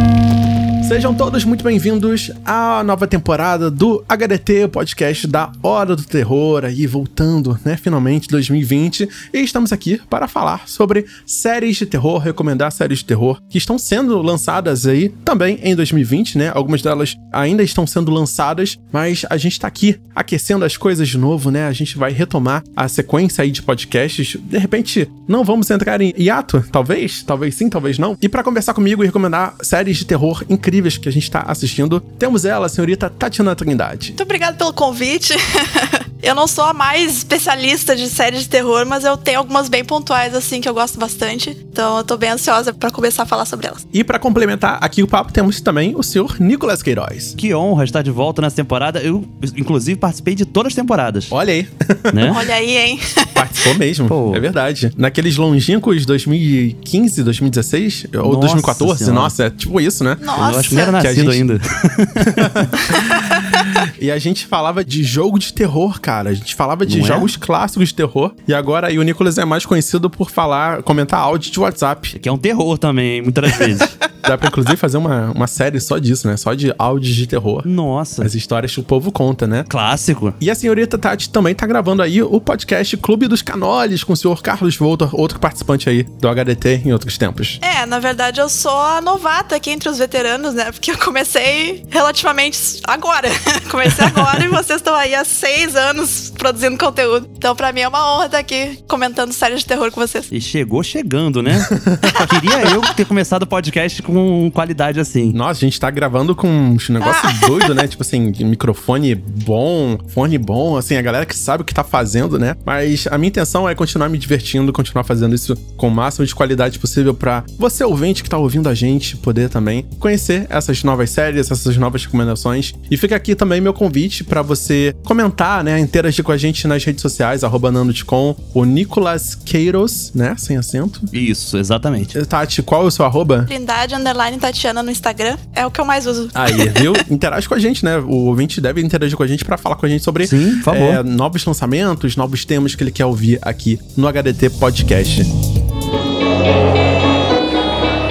Sejam todos muito bem-vindos à nova temporada do HDT, o podcast da Hora do Terror, aí voltando, né, finalmente 2020, e estamos aqui para falar sobre séries de terror, recomendar séries de terror que estão sendo lançadas aí também em 2020, né? Algumas delas ainda estão sendo lançadas, mas a gente tá aqui aquecendo as coisas de novo, né? A gente vai retomar a sequência aí de podcasts. De repente, não vamos entrar em hiato, talvez, talvez sim, talvez não. E para conversar comigo e recomendar séries de terror incríveis que a gente está assistindo, temos ela, a senhorita Tatiana Trindade. Muito obrigada pelo convite. eu não sou a mais especialista de séries de terror, mas eu tenho algumas bem pontuais, assim, que eu gosto bastante. Então eu tô bem ansiosa para começar a falar sobre elas. E para complementar aqui o papo, temos também o senhor Nicolas Queiroz. Que honra estar de volta nessa temporada. Eu, inclusive, participei de todas as temporadas. Olha aí. Né? Olha aí, hein? Participou mesmo. Pô. É verdade. Naqueles longínquos 2015, 2016 ou nossa 2014, senhora. nossa, é tipo isso, né? Nossa. Eu acho que era nascido ainda. e a gente falava de jogo de terror, cara. A gente falava de não é? jogos é? clássicos de terror. E agora aí o Nicolas é mais conhecido por falar, comentar áudio de WhatsApp. Que é um terror também, muitas vezes. Dá pra, inclusive, fazer uma, uma série só disso, né? Só de áudios de terror. Nossa. As histórias que o povo conta, né? Clássico. E a senhorita Tati também tá gravando aí o podcast Clube dos Canoles com o senhor Carlos Voltor, outro participante aí do HDT em outros tempos. É, na verdade eu sou a novata aqui entre os veteranos, né? Porque eu comecei relativamente agora. comecei agora e vocês estão aí há seis anos produzindo conteúdo. Então, pra mim é uma honra estar aqui comentando séries de terror com vocês. E chegou chegando, né? Queria eu ter começado o podcast com qualidade assim. Nossa, a gente tá gravando com um negócio ah. doido, né? Tipo assim, microfone bom, fone bom, assim, a galera que sabe o que tá fazendo, né? Mas a minha intenção é continuar me divertindo, continuar fazendo isso com o máximo de qualidade possível para você ouvinte que tá ouvindo a gente poder também conhecer essas novas séries, essas novas recomendações. E fica aqui também meu convite para você comentar, né, interagir com a gente nas redes sociais, arroba nanotcom, o Nicolas Queiros, né, sem acento. Isso, exatamente. Tati, qual é o seu arroba? Trindade Underline Tatiana no Instagram. É o que eu mais uso. Aí, viu? Interage com a gente, né? O ouvinte deve interagir com a gente para falar com a gente sobre Sim, por favor. É, novos lançamentos, novos temas que ele quer ouvir aqui no HDT Podcast.